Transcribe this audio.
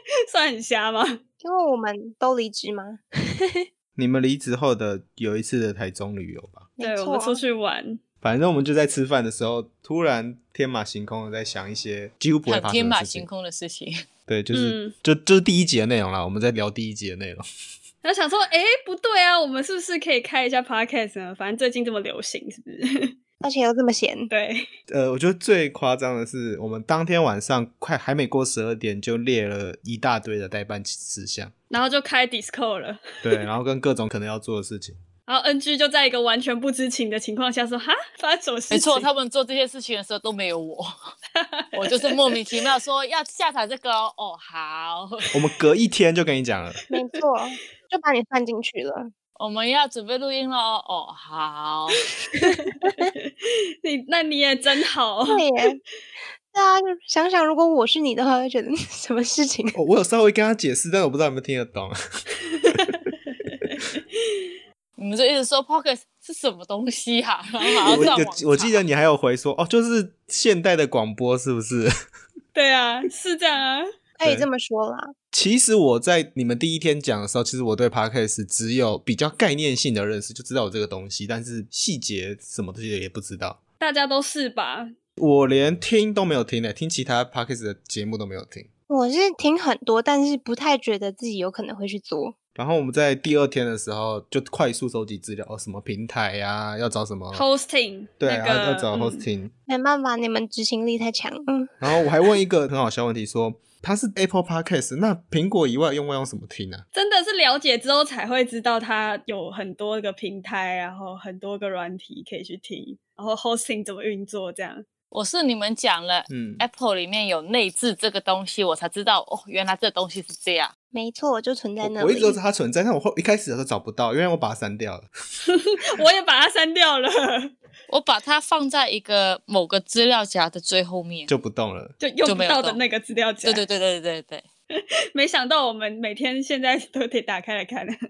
算很瞎吗？因为我们都离职嘛，你们离职后的有一次的台中旅游吧，没对，我错们啊出去玩，反正我们就在吃饭的时候，突然天马行空的在想一些几乎不会很发生的事情。天马行。空的事情。 对，就是、嗯就就是第一集的内容啦，我们在聊第一集的内容。然后想说，哎，不对啊，我们是不是可以开一下 podcast 呢？反正最近这么流行，是不是？ 而且又这么闲，对，呃，我觉得最夸张的是，我们当天晚上快还没过十二点，就列了一大堆的代办事项，然后就开 disco 了。对，然后跟各种可能要做的事情。然后 NG 就在一个完全不知情的情况下说：“哈，发生什么事情？”没错，他们做这些事情的时候都没有我，我就是莫名其妙说要下载这个哦，哦好，我们隔一天就跟你讲了，没错，就把你算进去了。我们要准备录音了哦，哦好， 你那你也真好，对耶， 对啊，想想如果我是你的话，会觉得 什么事情？哦、我有稍微跟他解释，但我不知道有没有听得懂。你们就一直说 Pocket 是什么东西哈、 然后还我要上我网我记查得你还有回说哦，就是现代的广播是不是？对啊，是这样啊，可以对这么说啦，其实我在你们第一天讲的时候，其实我对 podcast 只有比较概念性的认识，就知道有这个东西，但是细节什么东西也不知道。大家都是吧？我连听都没有听呢，欸听其他 podcast 的节目都没有听。我是听很多，但是不太觉得自己有可能会去做。然后我们在第二天的时候就快速收集资料，哦，什么平台呀、要找什么 hosting 哦对、那啊，个要找嗯 hosting，、没办法，你们执行力太强。嗯，然后我还问一个很好笑的问题说它是 Apple Podcast，那苹果以外用不用什么听啊？真的是了解之后才会知道它有很多个平台，然后很多个软体可以去听，然后 hosting 怎么运作这样。我是你们讲了。嗯， Apple 里面有内置这个东西，我才知道哦，原来这东西是这样。没错，就存在那我我里。一直都知道它存在，但我后一开始的时候找不到，因为我把它删掉了。我也把它删掉了，我把它放在一个某个资料夹的最后面。就不动了。就用就不没有到的动那个资料夹。对对对对对对，没想到我们每天现在都可以打开来看。